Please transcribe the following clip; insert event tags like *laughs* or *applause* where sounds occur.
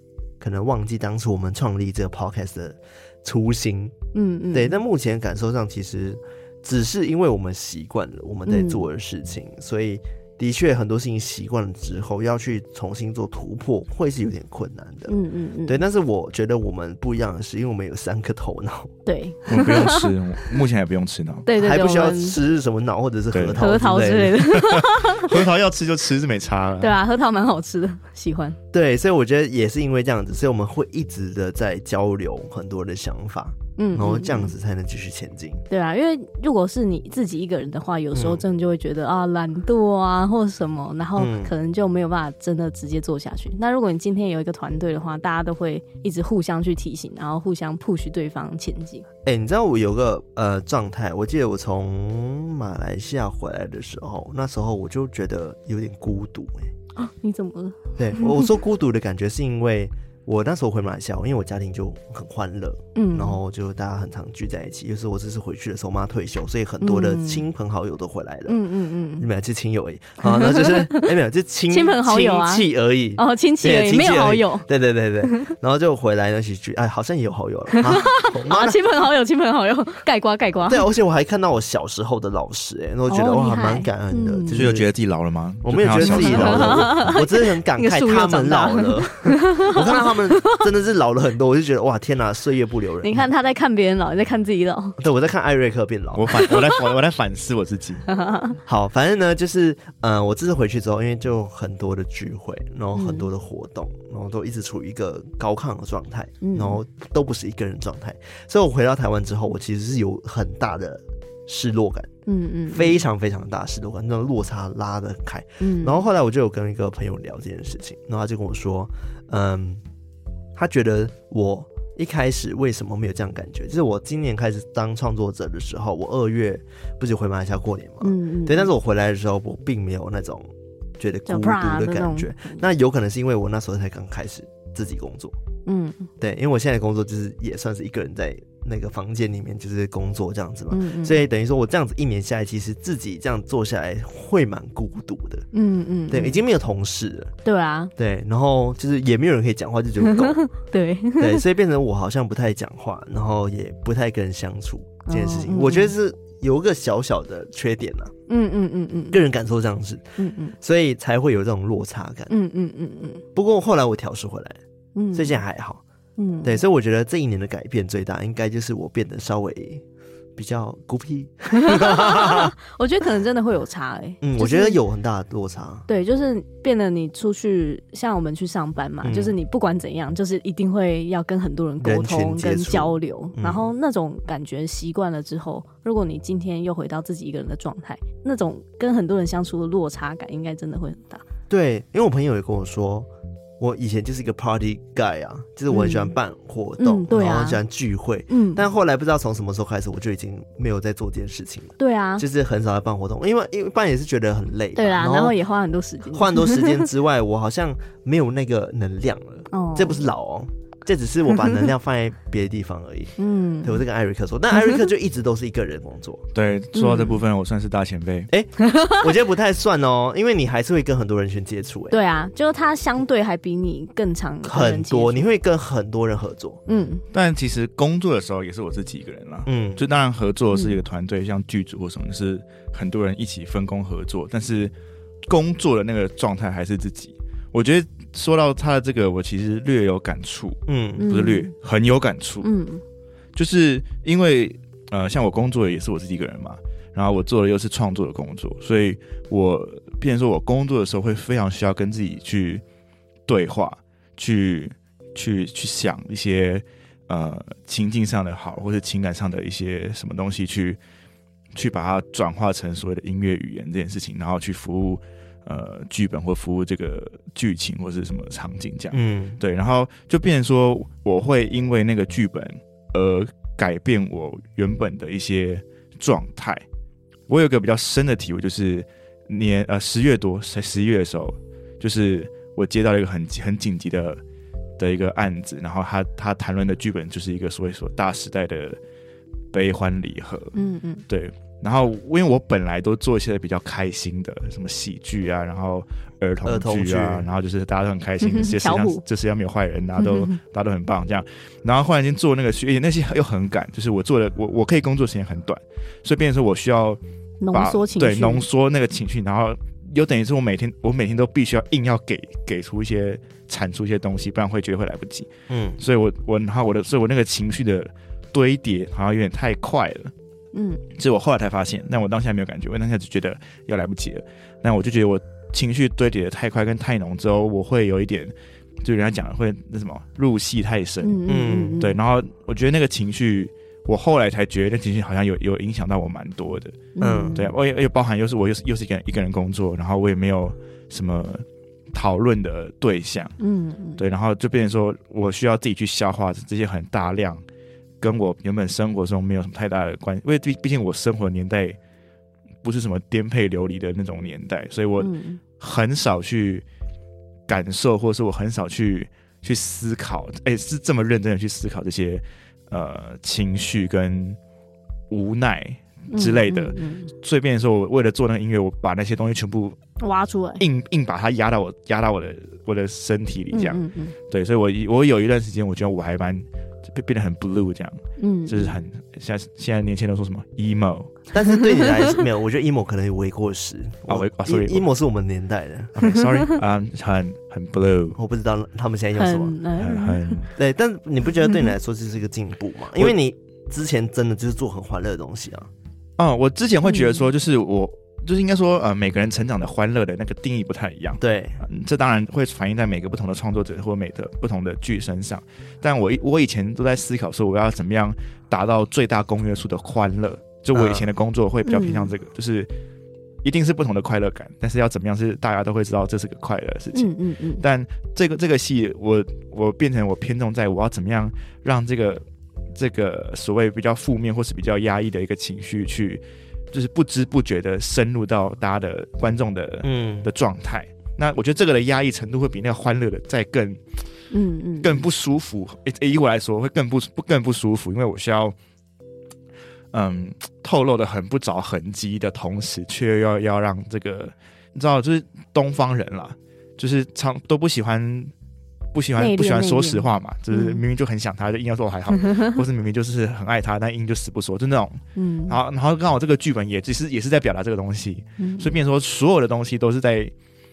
可能忘记当初我们创立这个 podcast 的初心？嗯嗯，对，但目前感受上，其实只是因为我们习惯了我们嗯在做的事情，所以的确很多事情习惯了之后，要去重新做突破，会是有点困难的。嗯嗯嗯，对，但是我觉得我们不一样的是，因为我们有三颗头脑，对我们不用吃， *laughs* 我目前还不用吃呢。对对，还不需要我们吃什么脑或者是核对桃核桃之类的。的， *laughs* 核桃要吃就吃是没差了。对啊，核桃蛮好吃的， *laughs* 喜欢。对，所以我觉得也是因为这样子，所以我们会一直的在交流很多的想法，嗯，然后哦嗯这样，子嗯才能继续前进。对啊，因为如果是你自己一个人的话，有时候嗯真的就会觉得、啊懒惰啊或什么，然后嗯可能就没有办法真的直接做下去。那如果你今天有一个团队的话，大家都会一直互相去提醒，然后互相 push 对方前进。哎、你知道我有个呃状态，我记得我从马来西亚回来的时候，那时候我就觉得有点孤独、哎，啊你怎么了？对我我说孤独的感觉是因为我那时候回马来西亚，因为我家庭就很欢乐，嗯，然后就大家很常聚在一起。就是我这次回去的时候，我妈退休，所以很多的嗯亲朋好友都回来了。嗯嗯你嗯，们是亲友而已，好，那就是 *laughs* 哎、没有，就亲亲朋好友啊亲戚而已。哦，亲戚对而已，亲没有戚而好已友。对对对对，然后就回来那起聚，哎，好像也有好友了。 *laughs* 啊我妈啊，亲朋好友，亲朋好友， *laughs* 盖瓜盖瓜。对，啊而且我还看到我小时候的老师、哎，那我觉得、哦厉哇，害蛮感恩的，嗯就就是有觉得自己老了吗？我没有觉得自己老了，我我真的很感慨 *laughs* 那个树又他们长大老了。 *laughs* 我看到他们真的是老了很多，我就觉得哇，天哪，岁月不留人。你看，他在看别人老，你在看自己老。对我在看艾瑞克变老。我反 *laughs* 我在我我在反思我自己。好，反正呢，就是嗯、呃我这次回去之后，因为就很多的聚会，然后很多的活动，然后都一直处于一个高亢的状态，嗯然后都不是一个人状态，所以我回到台湾之后，我其实是有很大的失落感，嗯嗯，非常非常大的失落感，那种落差拉得很开。嗯，然后后来我就有跟一个朋友聊这件事情，然后他就跟我说，嗯，他觉得我一开始为什么没有这样感觉？就是我今年开始当创作者的时候，我二月不是回马来西亚过年嘛，嗯嗯，对，但是我回来的时候，我并没有那种觉得孤就独啪的那感种觉。那有可能是因为我那时候才刚开始自己工作，嗯对，因为我现在的工作就是也算是一个人在那个房间里面就是工作这样子嘛，嗯嗯，所以等于说我这样子一年下来，其实自己这样做下来会蛮孤独的。嗯嗯，对，嗯已经没有同事了，对啊，对，然后就是也没有人可以讲话，就觉 *laughs* 得够，对，对，所以变成我好像不太讲话，然后也不太跟人相处这件事情，哦嗯我觉得是有一个小小的缺点啦，嗯嗯嗯嗯个人感受上是，嗯嗯所以才会有这种落差感。嗯嗯嗯嗯不过后来我调试回来，嗯，所以现在还好。嗯对，，所以我觉得这一年的改变最大，应该就是我变得稍微比较孤 *laughs* 僻。我觉得可能真的会有差哎。嗯，就我觉得是。有很大的落差。对，就是变得你出去，像我们去上班嘛，嗯就是你不管怎样，就是一定会要跟很多人沟人群通接跟触交流，嗯然后那种感觉习惯了之后，如果你今天又回到自己一个人的状态，那种跟很多人相处的落差感，应该真的会很大。对，因为我朋友也跟我说，我以前就是一个 party guy 啊，就是我很喜欢嗯办活动，嗯对啊然后很喜欢聚会。嗯，但后来不知道从什么时候开始，我就已经没有在做这件事情了，对啊， *laughs* 就是很少在办活动，因为因为办也是觉得很累嘛。对啦，然然 *laughs* 后也花很多时间。 *laughs* 换多时间之外，我好像没有那个能量了。哦这不是老哦，这只是我把 *laughs* 能量放在别的地方而已。嗯对，我在跟艾瑞 *laughs* 克说，但艾瑞克就一直都是一个人工作， *laughs* 对，说到这部分，我算是大前辈。我觉得不太算哦，因为你还是会跟很多人群接触、哎， *laughs* 对啊，就是他相对还比你更长，很多，你会跟很多人合作，嗯但其实工作的时候也是我自己一个人啦。嗯，就当然合作是一个团队，像剧组或什么，就是很多人一起分工合作，但是工作的那个状态还是自己。我觉得说到他的这个，我其实略有感触，嗯嗯不是略，很有感触，嗯就是因为呃，像我工作也是我自己一个人嘛，然后我做的又是创作的工作，所以我变成说我工作的时候会非常需要跟自己去对话，去去去想一些呃情境上的好，或是情感上的一些什么东西去。去把它转化成所谓的音乐语言这件事情，然后去服务呃剧本或服务这个剧情或是什么场景这样。嗯对，然后就变成说我会因为那个剧本而改变我原本的一些状态。我有一个比较深的体会，就是年呃十月多才十一月的时候，就是我接到了一个很很紧急的的一个案子，然后他他谈论的剧本就是一个所谓所大时代的悲欢离合，嗯嗯对，然后因为我本来都做一些比较开心的，什么喜剧啊，然后儿童儿童剧剧啊，然后就是大家都很开 *laughs* 心，嗯哼这世界小上虎这世界上没有坏人，大家啊都嗯哼 *laughs* 大家都很棒这样。然后忽然间做那个剧，而且那些又很赶，就是我做的我我可以工作时间很短，所以变成说我需要把嗯浓缩情绪，对浓缩那个情绪，然后又等于是我每天我每天都必须要硬要给给出一些产出一些东西，不然会觉得会来不及。嗯，所以我我然后我的所以我那个情绪的堆叠好像有点太快了。嗯是我后来才发现，但我当下没有感觉，我当下只觉得要来不及了。那我就觉得我情绪堆叠的太快跟太浓之后，我会有一点，就人家讲的会那什么入戏太深，嗯嗯嗯，对。然后我觉得那个情绪，我后来才觉得那情绪好像有有影响到我蛮多的。嗯对，我也也包含又是我又是又是一个人一个人工作，然后我也没有什么讨论的对象，嗯嗯对，然后就变成说我需要自己去消化这些很大量跟我原本生活中没有什么太大的关系，因为毕毕竟我生活的年代不是什么颠沛流离的那种年代，所以我嗯很少去感受，或者是我很少去去思考，哎、是这么认真的去思考这些呃情绪跟无奈之类的。嗯所以变成说我为了做那个音乐，我把那些东西全部嗯挖出来，硬硬把它压到我压到我的我的身体里，这样。嗯嗯对，所以我一我有一段时间，我觉得我还蛮变变得很 blue，这样，嗯，就是很现在现在年轻人都说什么 emo，但是对你来说没有，我觉得 emo 可能为过 *laughs* 时啊为啊哦我 sorry， emo 是我们年代的， OK, sorry 啊、很很 blue，我不知道他们现在用什么，很很很对，但你不觉得对你来说这是一个进步吗？因为你之前真的就是做很欢乐的东西啊，哦，我之前会觉得说，就是我就是应该说，呃，每个人成长的欢乐的那个定义不太一样。对，嗯这当然会反映在每个不同的创作者或每个不同的剧身上，但我我以前都在思考说，我要怎么样达到最大公约数的欢乐。就我以前的工作会比较偏向这个，就是一定是不同的快乐感，但是要怎么样是大家都会知道这是个快乐的事情。嗯嗯嗯，但这个这个戏，我我变成我偏重在我要怎么样让这个这个所谓比较负面或是比较压抑的一个情绪去，就是不知不觉的深入到大家的观众的嗯的，状态。那我觉得这个的压抑程度会比那个欢乐的再更嗯嗯更不舒服。诶以我来说，会更不不更不舒服，因为我需要，嗯，透露的很不着痕迹的同时，却又要要让这个，你知道，就是东方人啦，就是常都不喜欢。不喜内欢敛不喜欢内说敛实话嘛，就是嗯明明就很想他，就硬要说我 *laughs* 还好，或是明明就是很爱他，但硬就死不说，就那种。嗯，然后然后刚好这个剧本也只是也是在表达这个东西，嗯，所以变成说所有的东西都是在